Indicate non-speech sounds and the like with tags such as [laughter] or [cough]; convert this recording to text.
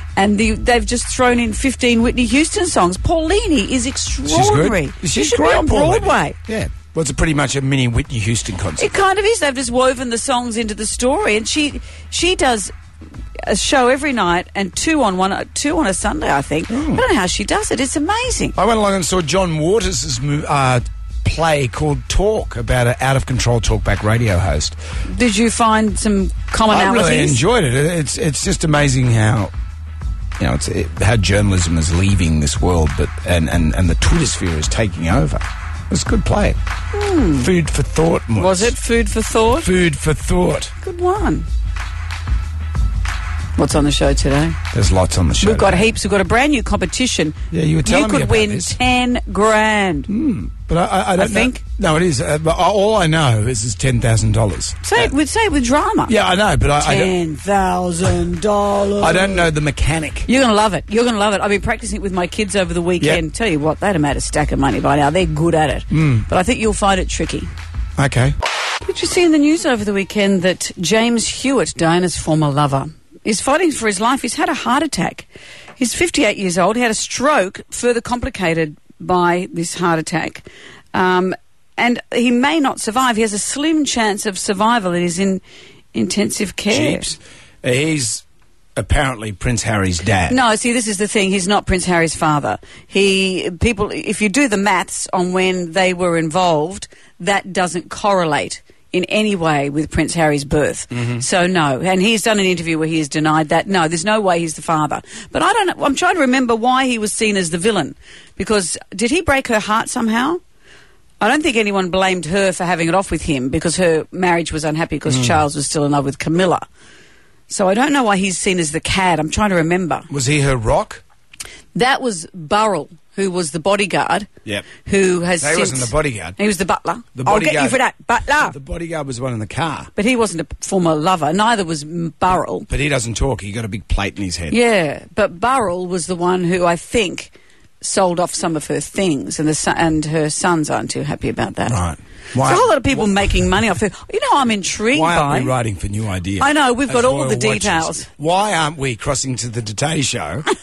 And the, they've just thrown in 15 Whitney Houston songs. Paulini is She's extraordinary. good. she should be great, on Paul, Broadway. maybe. Yeah. Well, it's pretty much a mini Whitney Houston concert. It kind of is. They've just woven the songs into the story, and she she does a show every night and two on one two on a Sunday. I Hmm. think I don't know how she does it. It's amazing. I went along and saw John Waters' mo- uh, play called Talk about an out of control talkback radio host. Did you find some I commonalities? really enjoyed it. It- It's it's just amazing how. You know, it's it, how journalism is leaving this world, but and, and, and the Twitter sphere is taking over. It's a good play. Food for thought. Hmm. Was it food for thought? Food for thought. Good one. What's on the show today? There's lots on the show. We've got today. heaps. We've got a brand new competition. Yeah, you were telling me could about win this. Hmm. ten grand. But I, I, I don't know- think. No, it is. Uh, but all I know is it's ten thousand dollars. Say it. We'd say it with drama. Yeah, I know, but I, I, don't, Ten thousand dollars. I don't know the mechanic. You're going to love it. You're going to love it. I've been practicing it with my kids over the weekend. Yeah. Tell you what, they'd have made a stack of money by now. They're good at it. Mm. But I think you'll find it tricky. Okay. Did you see in the news over the weekend that James Hewitt, Diana's former lover, is fighting for his life? He's had a heart attack. He's 58 years old. He had a stroke, further complicated by this heart attack. Um, and he may not survive. He has a slim chance of survival. It is in intensive care. Jeeps. Uh, He's apparently Prince Harry's dad. No, see, this is the thing. He's not Prince Harry's father. He people. If you do the maths on when they were involved, that doesn't correlate in any way with Prince Harry's birth. So no, and he's done an interview where he has denied that. No, there's no way he's the father. But I don't. know- I'm trying to remember why he was seen as the villain. Because did he break her heart somehow? I don't think anyone blamed her for having it off with him because her marriage was unhappy because Charles was still in love with Camilla. So I don't know why he's seen as the cad. I'm trying to remember. Was he her rock? That was Burrell who was the bodyguard, Yep. who has No, he since- wasn't the bodyguard. He was the butler. The I'll get you bodyguard- for that, butler. The bodyguard was the one in the car, But he wasn't a former lover. Neither was M- Burrell. but he doesn't talk. He got a big plate in his head. Yeah, but Burrell was the one who I think sold off some of her things, and the son, and her sons aren't too happy about that. Right. There's a whole lot of people making money off it. You know, I'm intrigued Why by. aren't we writing for new ideas? I know, we've As got all royal the watches. details. Why aren't we crossing to the Today [laughs] Show?